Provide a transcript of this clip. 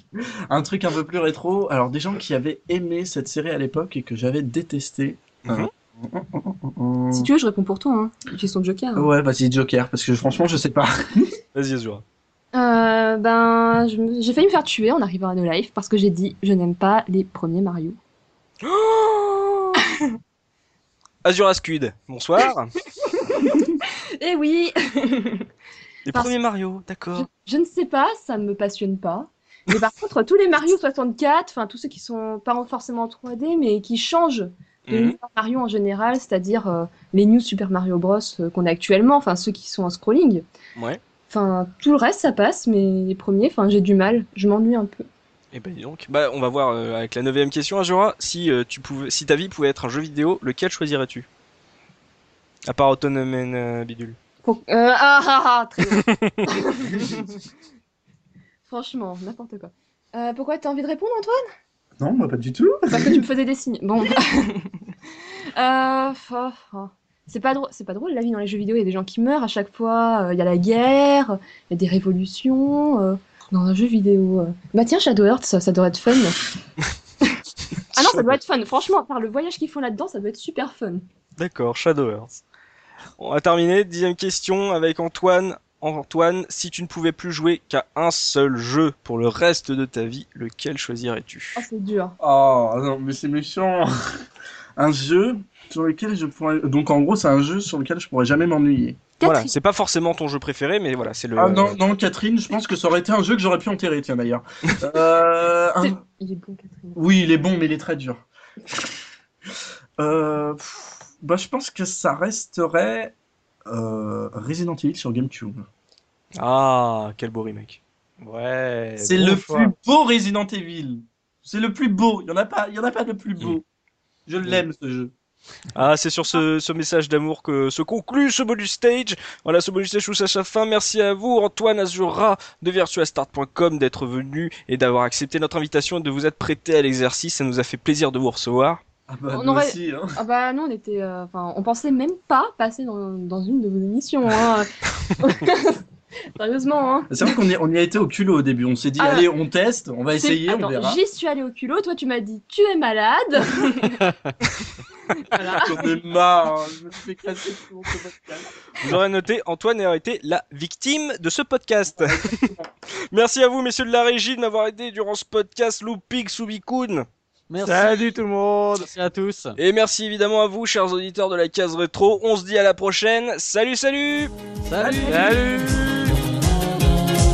un truc un peu plus rétro alors des gens qui avaient aimé cette série à l'époque et que j'avais détesté mm -hmm. euh... si tu veux je réponds pour toi hein. question de Joker hein. ouais vas-y Joker parce que franchement je sais pas vas-y Azura euh, ben j'ai failli me faire tuer en arrivant à No Life parce que j'ai dit je n'aime pas les premiers Mario Azura Squid, bonsoir. eh oui. Les parce premiers Mario, d'accord. Je, je, ne sais pas, ça ne me passionne pas. Mais par contre, tous les Mario 64, enfin tous ceux qui sont pas forcément en 3D, mais qui changent de Mhm. mm -hmm. Mario en général, c'est-à-dire euh, les New Super Mario Bros euh, qu'on a actuellement, enfin ceux qui sont en scrolling. Ouais. Enfin, tout le reste, ça passe, mais les premiers, enfin, j'ai du mal, je m'ennuie un peu. Et eh ben donc, bah on va voir euh, avec la neuvième question, Ajora, si euh, tu pouvais, si ta vie pouvait être un jeu vidéo, lequel choisirais-tu À part Autonome euh, Bidule. Pour... ah ah ah, très Franchement, n'importe quoi. Euh, pourquoi t'as envie de répondre, Antoine Non, moi pas du tout. Parce que tu me faisais des signes. Bon. oh, oh. C'est pas, drôle, c'est pas drôle la vie dans les jeux vidéo, il y a des gens qui meurent à chaque fois, euh, il y a la guerre, il y a des révolutions euh, dans un jeu vidéo. Euh... Bah tiens, Shadow Hearts, ça, ça doit être fun. ah non, ça doit être fun. Franchement, par le voyage qu'ils font là-dedans, ça doit être super fun. D'accord, Shadow Hearts. On va terminer. Dixième question avec Antoine. Antoine, si tu ne pouvais plus jouer qu'à un seul jeu pour le reste de ta vie, lequel choisirais-tu Ah, oh, c'est dur. Oh non, mais c'est méchant. un jeu sur lequel je pourrais. Donc en gros, c'est un jeu sur lequel je pourrais jamais m'ennuyer. Voilà, c'est pas forcément ton jeu préféré, mais voilà, c'est le. Ah non, non, Catherine, je pense que ça aurait été un jeu que j'aurais pu enterrer, tiens d'ailleurs. euh, un... Il est bon, Catherine. Oui, il est bon, mais il est très dur. euh... bah, je pense que ça resterait euh... Resident Evil sur GameCube. Ah, quel beau remake. Ouais. C'est Eh, bon le choix. plus beau Resident Evil. C'est le plus beau. Il y en a pas, il y en a pas de plus beau. Je l'aime ce jeu. Ah, c'est sur ce, ce message d'amour que se conclut ce bonus stage. Voilà, ce bonus stage où ça sa fin. Merci à vous, Antoine Azura de virtuastart.com d'être venu et d'avoir accepté notre invitation et de vous être prêté à l'exercice. Ça nous a fait plaisir de vous recevoir. Ah bah, on nous aurait... aussi, hein. ah bah non, on était, enfin, euh, on pensait même pas passer dans, dans une de vos émissions. Hein. Sérieusement, hein. C'est vrai qu'on y, on y a été au culot au début. On s'est dit, Ah. allez, on teste, on va C'est- essayer, Attends, on verra. J'y suis allée au culot, toi tu m'as dit tu es malade. Voilà. J'en ai marre, hein, je me fais casser tout ce podcast. Vous aurez noté, Antoine a été la victime de ce podcast. Merci à vous, messieurs de la régie, de m'avoir aidé durant ce podcast Looping Soubikoun. Merci. Salut tout le monde Merci à tous. Et merci évidemment à vous, chers auditeurs de la case rétro. On se dit à la prochaine. Salut, salut Salut. Salut